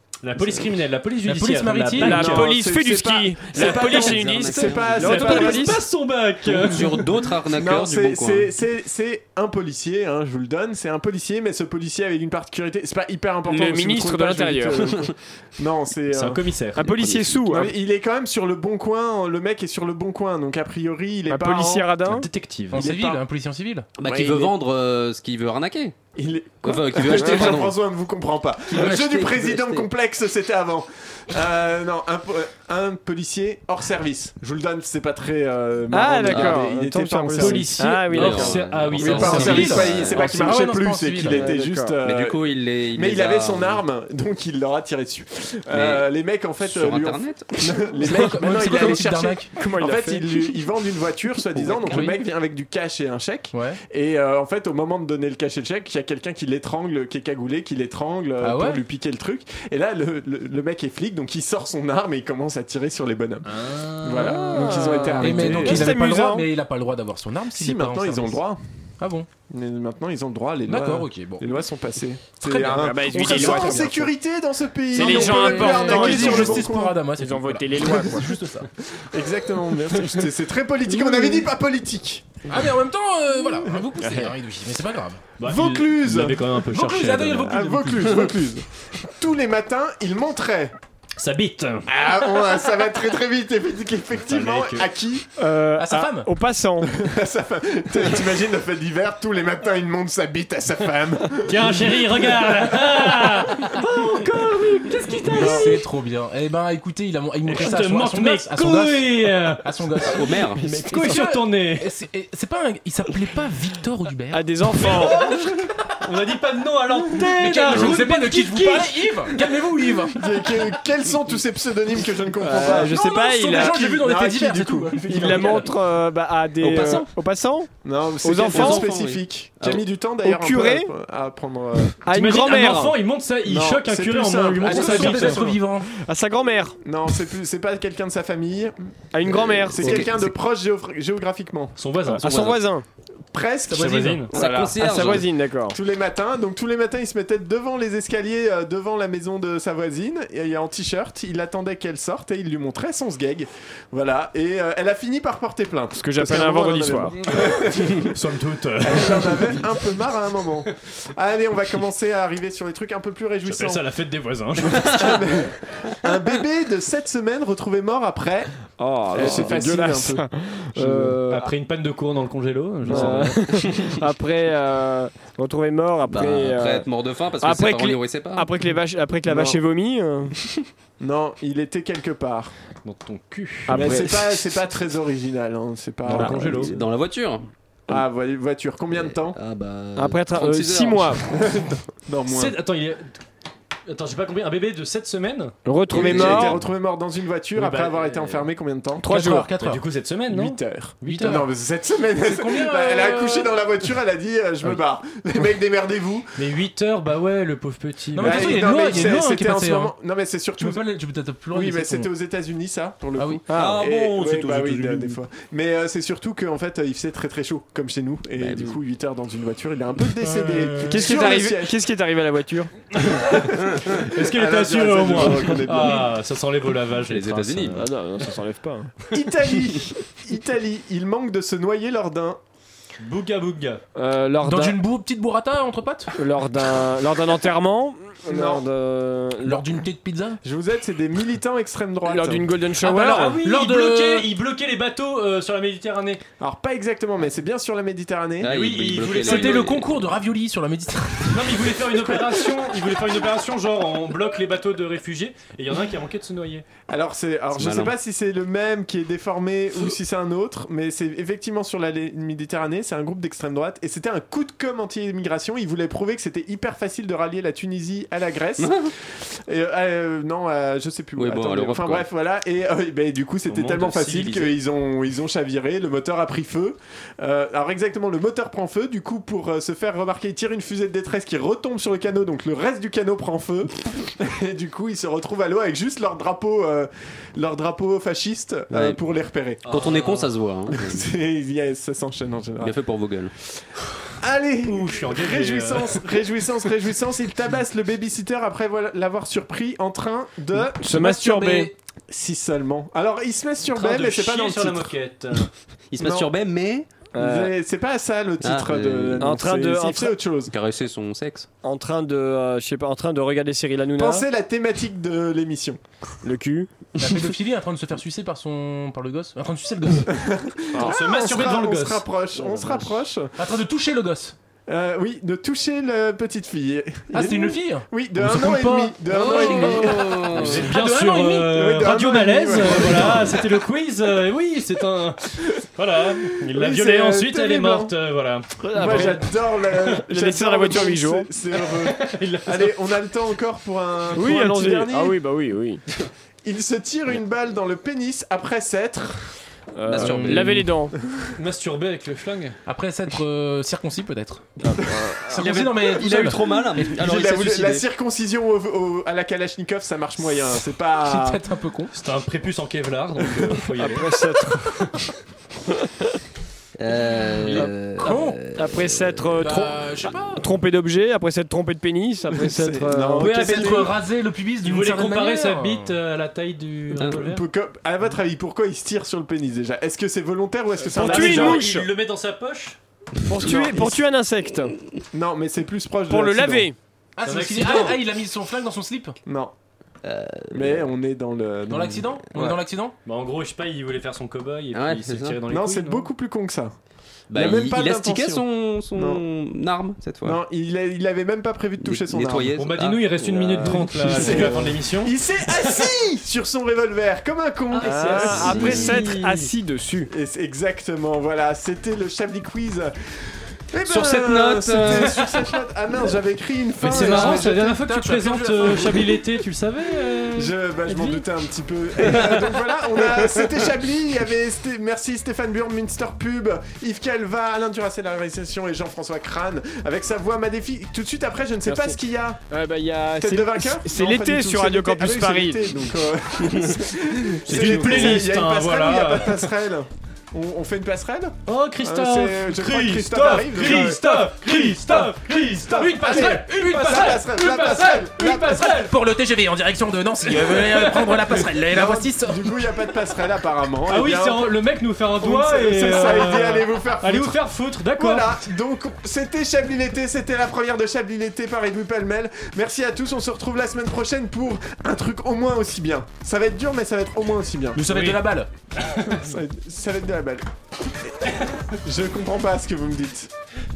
La police criminelle. La police La judiciaire. police maritime. la Non, police c'est- fait du c'est pas- ski, c'est la pas police dans- unioniste, C'est pas, le c'est retour pas de la Police police. passe son Oh, bac. Tombe sur d'autres Non, arnaqueurs du bon c'est- coin. c'est c'est- c'est un policier, hein, je vous le donne. C'est un policier, mais ce policier avait une particularité. C'est pas hyper important. Le si vous ministre trouvez de pas, je vais vite, euh, non, c'est. C'est euh, un commissaire. Un policier sous, hein. non, un, mais il est quand même sur le bon coin. Le mec est sur le bon coin, donc a priori, il est un pas. policier en- Un radin. détective. En Il est civil, pas- un policier en civil. Bah, Ouais, qui il veut est- vendre euh, ce qu'il veut arnaquer. Il est. Enfin, qui veut acheter, pardon. Jean-François ne vous comprend pas. veut Le jeu acheter, du qui veut président acheter. complexe, c'était avant. Euh, non, un, po- un policier hors service. Je vous le donne, c'est pas très. euh, marrant, Ah mais d'accord. Il, est- il était Tombe sur pas un en policier. service. Policier. Ah oui, hors d'accord. ser- Ah oui, Il est En pas en service. service, ouais, il- c'est En pas qu'il civil. marchait Ah ouais, non, c'est plus, pas en c'est qu'il civil. était Ouais, juste. d'accord. Mais euh, du coup, il les- il Mais les il avait a- euh, son arme, donc il leur a tiré dessus. Euh, les mecs, en fait, Sur euh, lui ont- internet les mecs, C'est maintenant, il est quoi comme allé type chercher. d'arnaque Comment En il a fait, fait ils, lui- ils vendent une voiture, soi-disant. Donc le Oui. mec vient avec du cash et un chèque. Ouais. Et euh, en fait, au moment de donner le cash et le chèque, il y a quelqu'un qui l'étrangle, qui est cagoulé, qui l'étrangle euh, Ah ouais pour lui piquer le truc. Et là, le, le- le mec est flic, donc il sort son arme et il commence à tirer sur les bonhommes. Voilà. Donc ils ont été Ah. Et mais arrêtés. donc C'est il avait pas le droit, amusant. mais il a pas le droit d'avoir son arme. s'il Si est pas en maintenant ils ont service. le droit. Ah bon Mais Maintenant, ils ont le droit. Les D'accord, lois, ok, bon. les lois sont passées. Très C'est bien. un- Ah bah, on oui, se les sent lois, en très bien. sécurité dans ce pays. C'est les On gens peut importants. arnaquer Ils sur ont le justice bon pour coin. Adam, ouais, c'est Ils ont tout. voté les lois, quoi. Juste ça. Exactement. merci. C'est c'est très politique. On avait dit pas politique. Ah mais en même temps, euh, voilà, vous poussez, hein, Edoui, mais c'est pas grave. Vaucluse. il l'avait quand même un peu Vaucluse, cherché, attends, il y a Adam. Ah, Vaucluse, Vaucluse. Tous les matins, il montrait. Ça bite. Ah, on va- ça va très très vite, effe- effectivement. Putain, mec. À qui Euh, À sa femme Au passant. À sa femme. T'as- T'imagines le fait d'hiver, tous les matins il monte sa bite à sa femme. Tiens, chérie, regarde. Ah encore, qu'est-ce qui t'arrive C'est trop bien. Eh ben, écoutez, il a mon- il montrait Je ça te à son, à manque son mes gosse, à son gosse, couilles à son gosse, Au maire. Mais Mes c'est- couilles c'est sur pas- ton nez. et c'est- et C'est pas un- il s'appelait pas Victor Audibert. À des enfants. On a dit pas de nom à l'antenne. Mais calme, je ne sais pas de qui je vous parle, Yves. Calmez-vous, Yves. Que- quels sont tous ces pseudonymes que je ne comprends Euh, pas je sais pas, il a- a. gens que j'ai vus dans des Non, faits qui, divers, du c'est coup. tout. Il la montre euh, bah, à des. Aux euh, passants aux passants Non, c'est Aux quelqu'un de enfants spécifique. Ah Qui a oui. mis du temps d'ailleurs. Au un peu curé à, à prendre. euh, À une T'imagines, un grand-mère. enfant, il monte ça, il choque un curé en montant- lui montre sa bite. vivant. À sa grand-mère. Non, c'est plus, c'est pas quelqu'un de sa famille. À une grand-mère. C'est Ok. quelqu'un de proche géophra- géographiquement. Son voisin. À son voisin. Presque. Sa voisine. Sa Voilà. À concierge. sa voisine, d'accord. Tous les matins, donc tous les matins, il se mettait devant les escaliers, euh, devant la maison de sa voisine, et et en t-shirt, il attendait qu'elle sorte et il lui montrait son sgeg. Voilà, et euh, elle a fini par porter plainte. Ce que j'appelle Parce qu'à un moment, vendredi elle en avait soir. Somme toute. Elle en avait un peu marre à un moment. Allez, on va commencer à arriver sur les trucs un peu plus réjouissants. J'appelle ça la fête des voisins. Un bébé de 7 semaines retrouvé mort après. Oh, Euh, c'est dégueulasse. Euh, Après une panne de courant dans le congélo. je euh, sais pas. après, euh, retrouver mort après. Bah, après euh, être mort de faim parce que ses parents les- nourrissaient pas. Ah, Après que, les vaches, après que la Non. vache ait vomi. euh, Non, il était quelque part. Dans ton cul. Mais Après- c'est pas, c'est pas très original. hein, C'est pas. Dans le congélo. Dans la voiture. Ah, vo- voiture, combien de temps Ah bah. après être, euh, 36 six heures. mois. Non, moins. Sept- Attends, il est. Attends, j'ai pas compris. Un bébé de 7 semaines Retrouvé Il a été mort. retrouvé mort dans une voiture Oui, après bah, avoir été euh, enfermé combien de temps Trois Quatre jours. heures, quatre Bah, heures. du coup, cette semaine, non 8 heures. 8 Non, heures. mais cette semaine, elle, C'est combien, bah, elle a euh, accouché dans la voiture, elle a dit euh, Je me barre. Les mecs, démerdez-vous. Mais 8 heures, bah ouais, le pauvre petit. Non, mais Bah, de toute façon, il y a non, une loi- mais il y a c'est- une loi, hein, qui c'était est en passée, ce hein. moment. Non, mais c'est Tu surtout. peux pas aller, tu peux peut-être plus loin. Oui, mais c'est c'était con. aux États-Unis, ça, pour le Ah coup. oui. Ah Et- bon, ouais, c'est aux bah oui, États-Unis. des fois. Mais euh, c'est surtout qu'en fait, euh, il faisait très très chaud, comme chez nous. Et Bah, du oui. coup, 8 heures dans une voiture, il est un peu décédé. Euh, Qu'est-ce qui est Sur le arrivé siège. Qu'est-ce qui est arrivé à la voiture Est-ce qu'elle Ah, était là, assurée ça, au je moins le reconnais bien. Ah, ça s'enlève au lavage. Les trains, États-Unis. ça. Ah non, non, ça s'enlève pas. hein. Italie Italie, il manque de se noyer lors d'un. Bouga bouga. Euh, lors Dans d'un- une bou- petite burrata entre pattes lors d'un lors d'un enterrement. Non. Lors de- Lors d'une petite pizza Je vous aide, c'est des militants extrême droite. lors d'une golden shower. Ah oui, Lors il, de- bloquait, il bloquait les bateaux euh, sur la Méditerranée. Alors, pas exactement, mais c'est bien sur la Méditerranée. Ah, Oui, il voulait- bloquait les- C'était le concours de ravioli sur la Méditerranée. Non, mais il voulait faire une opération. Il voulait faire une opération genre on bloque les bateaux de réfugiés et il y en a un qui a manqué de se noyer. Alors, c'est, alors C'est je sais malin. pas si c'est le même qui est déformé ou si c'est un autre, mais c'est effectivement sur la li- Méditerranée, c'est un groupe d'extrême droite et c'était un coup de com' anti-immigration. Ils voulaient prouver que c'était hyper facile de rallier la Tunisie à la Grèce. et, euh, euh, non, euh, je sais plus. où. Oui, bon, à l'Europe, enfin quoi. bref, voilà. Et euh, ben, du coup, c'était monde tellement facile civilisé. qu'ils ont, ils ont chaviré, le moteur a pris feu. Euh, alors, exactement, le moteur prend feu. Du coup, pour euh, se faire remarquer, il tire une fusée de détresse qui retombe sur le canot, donc le reste du canot prend feu. Et du coup, ils se retrouvent à l'eau avec juste leur drapeau, euh, leur drapeau fasciste euh, Ouais. pour les repérer. Ah. Quand on est con, ça se voit. hein. C'est- il y a- ça s'enchaîne en général. Bien fait pour vos gueules. Allez Ouh, je suis engagé. Réjouissance, réjouissance, réjouissance. Il tabasse le babysitter après voilà- l'avoir surpris en train de... Se masturber. Si seulement. Alors, il se euh, train masturbait, de Ben, mais c'est pas chier dans le sur la titre. moquette. Il se Non. masturbait, mais. Euh, Mais C'est pas ça le Ah, titre mais- de... En train c'est- de- c'est- en c'est train- autre chose. Caresser son sexe. en train de euh, je sais pas en train de regarder Cyril Hanouna. Pensez la thématique de l'émission. Le cul. La pédophilie est en train de se faire sucer par son par le gosse, en train de sucer le gosse, Ah, se on masturber ra- devant le on se gosse. rapproche, on se rapproche. en train de toucher le gosse. Euh, oui, de toucher la petite fille. Ah, Il- c'était une fille Oui, de Mais ça un an compte et pas. demi. De un an et demi. Oh, Vous êtes Ah, bien de un sur an et demi. euh, Oui, de Radio un an et demi, Malaise, ouais. euh, voilà, c'était le quiz. euh, oui, c'est un. Voilà, il l'a Oui, violée c'est, euh, ensuite, elle est terrible, hein. morte, euh, voilà. Moi j'adore la. Il a laissé dans la voiture huit jours. C'est c'est heureux. Il l'a- Allez, on a le temps encore pour un. pour Oui, un petit allons-y. dernier. Ah oui, bah oui, oui. Il se tire une balle dans le pénis après s'être. Euh, Masturber. lavez les dents. Masturbé avec le flingue. Après s'être euh, circoncis peut-être. Ah, bah, Il, euh, circoncis avait- non mais tout il a seul. eu trop mal. hein. Alors Il il a s'est voulu- la suicidé. circoncision au- au- à la Kalachnikov, ça marche moyen. hein. C'est pas. Ah. C'est peut-être un peu con. Ah, C'était un prépuce en Kevlar, donc euh, faut y aller. Après s'être Euh, Après s'être Bah- bah, euh, trom- trompé d'objet, après s'être trompé de pénis, après C'est- s'être. euh, non, Ouais, qu'est-ce après que- s'être rasé le pubis Il d'une voulait certaine comparer manière. sa bite euh, à la taille du revolver. Pourquoi- À votre avis, pourquoi il se tire sur le pénis déjà Est-ce que c'est volontaire ou est-ce que c'est un accident Ah, Il le met dans sa poche Pour tuer- pour tuer un insecte. Non, mais c'est plus proche de Pour le l'accident. laver. Ah, c'est Un l'accident. accident. Ah, il a mis son flingue dans son slip Non. mais on est dans le. Dans l'accident On est Ouais. dans l'accident Bah, en gros, je sais pas, il voulait faire son cowboy et puis Ouais, il c'est s'est ça. tiré dans les Non, couilles, c'est beaucoup plus con que ça. Bah, a même il- pas il astiquait d'intention. son- son arme, cette fois. Non, il, a- il avait même pas prévu de toucher son nettoyait arme. Bon, bah, dis-nous, il reste une minute trente, là, Il jusqu'à s'est- la fin de l'émission. Il s'est assis sur son revolver comme un con. Ah, après s'être assis dessus. Et c'est- exactement, voilà, c'était le Chablis Quiz. Eh ben, Sur cette note, c'était euh, sur cette note. Ah mince, j'avais écrit une fin. Mais c'est et marrant, j'avais c'est la dernière jeté- fois que tu Putain, j'avais présentes plus la euh, fin. Chablis l'été, tu le savais euh, Je, bah, je m'en Edwy doutais un petit peu. Et, euh, donc voilà, on a- c'était Chablis. Il y avait Sté- merci Stéphane Burn, Minster Pub, Yves Calva, Alain Duracell à la réalisation et Jean-François Crane avec sa voix magnifique. Tout de suite après, je ne sais Merci. pas ce qu'il y a. Ouais, bah, il y a- Tête c'est- de vainqueur c'est Non, pas l'été du tout, sur c'est Radio l'été. Campus Ah oui, Paris. c'est l'été, donc, euh, C'est l'été, une playlist, Il y a une hein, passerelle voilà. ou il n'y a pas de passerelle on, on fait une passerelle Oh Euh, Christophe c'est- je crois que Christophe arrive, donc, euh, Christophe Christophe Christophe Une passerelle Allez, Une passerelle Une passerelle Une passerelle Pour le TGV en direction de Nancy, euh, venez euh, prendre la passerelle. Et la Non, voici. Du coup, il n'y a pas de passerelle apparemment. Ah Eh oui, bien, c'est en- le mec nous fait un on- doigt c'est- et... c'est ça, euh, il dit, allez vous faire foutre. Allez vous faire foutre, d'accord Voilà, donc c'était Chablis l'été, c'était la première de Chablis l'été par Edoui Palmel. Merci à tous, on se retrouve la semaine prochaine pour un truc au moins aussi bien. Ça va être dur, mais ça va être au moins aussi bien. Nous, ça va être de la balle. ça, va être, ça va être de la balle. Je comprends pas ce que vous me dites.